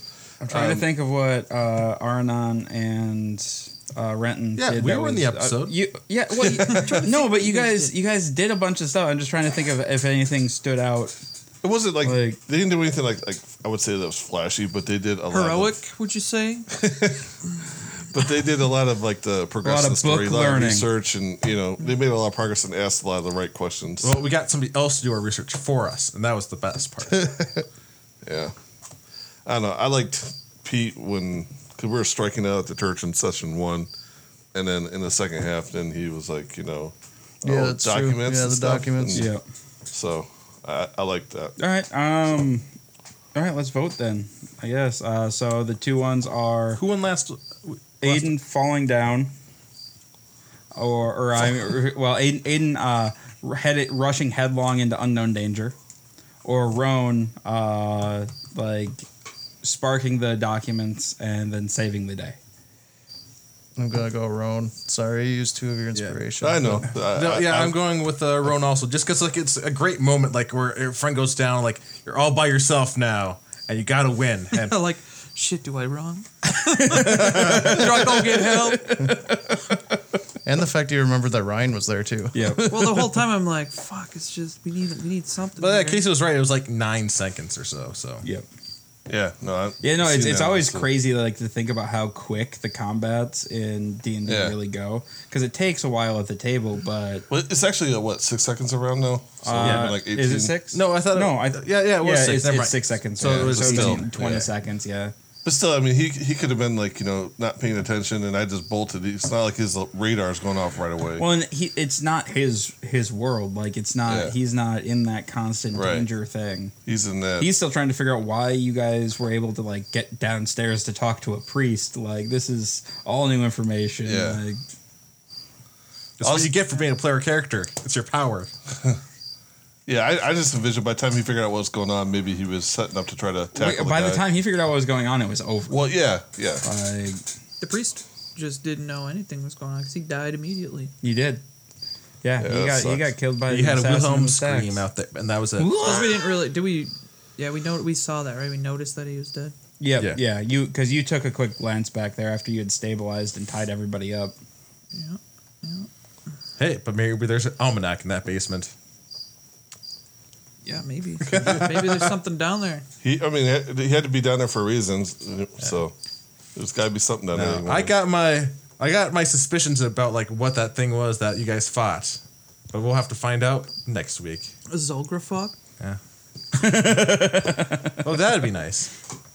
I'm trying Um, to think of what uh, Aranon and uh, Renton. Yeah, did we that were in the was- episode. Uh, you, yeah, well, you- no, but you guys, you guys did a bunch of stuff. I'm just trying to think of if anything stood out. It wasn't like, Like- they didn't do anything like like I would say that was flashy, but they did a lot Heroic, Of, would you say? but they did a lot of like the progress in the book story, a lot of learning. research, and you know they made a lot of progress and asked a lot of the right questions. Well, we got somebody else to do our research for us, and that was the best part. Yeah, I don't know. I liked Pete when because we were striking out at the church in session one, and then in the second half, then he was like, you know, Yeah, oh, that's true. Yeah, and the stuff. documents. And Yeah. So I, I liked that. All right. Um. All right. Let's vote then. I guess. Uh, so the two ones are Who won last? Uh, Aiden falling down, or or I or- well Aiden Aiden uh headed rushing headlong into unknown danger, or Roan uh like sparking the documents and then saving the day. I'm gonna go Roan. Sorry, you used two of your inspiration. I know. I, No, I- yeah, I- I, am going with uh, Roan also, just because like it's a great moment, like where your friend goes down, like you're all by yourself now, and you gotta win. And like, shit, do I run? do I go get help? And the fact you remembered that Ryan was there too. Yeah. Well, the whole time I'm like, fuck, it's just, we need we need something. but that here. case was right; it was like nine seconds or so. So yep. yeah, no, I, Yeah, no, I've it's, seen it's that always also. crazy like to think about how quick the combats in D and D Yeah. really go because it takes a while at the table, but Well, it's actually uh what six seconds around now. So uh, yeah, like 18. is it six? no, I thought it- no, I yeah, yeah, it was six. it's, Never it's mind. six seconds. So it yeah. was it's still- 18, 20 yeah. seconds. Yeah, But still, I mean, he he could have been like you know not paying attention, and I just bolted. It's not like his uh, radar's going off right away. Well, and he, it's not his his world. Like it's not Yeah. he's not in that constant Right. danger thing. He's in that. He's still trying to figure out why you guys were able to like get downstairs to talk to a priest. Like this is all new information. Yeah. Like, that's what you get for being a player character. It's your power. yeah, I, I just envisioned by the time he figured out what was going on, maybe he was setting up to try to tackle. wait, the by the guy. time he figured out what was going on, it was over. Well, yeah, yeah, Like the priest just didn't know anything was going on because he died immediately. you did. Yeah, Yeah, he that got he sucks. got killed by You had a assassin in Wilhelm the stacks. scream out there, and that was it. Because we didn't really, did we? Yeah, we know we saw that, right? We noticed that he was dead. Yep, yeah, Yeah. yeah. You because you took a quick glance back there after you had stabilized and tied everybody up. Yeah. Hey, but maybe there's an almanac in that basement. Yeah, maybe. maybe there's something down there. He, I mean, he had to be down there for reasons. So there's got to be something down No, there. I got my I got my suspicions about like what that thing was that you guys fought, but we'll have to find out next week. A Zolgrafog? Oh, that'd be nice.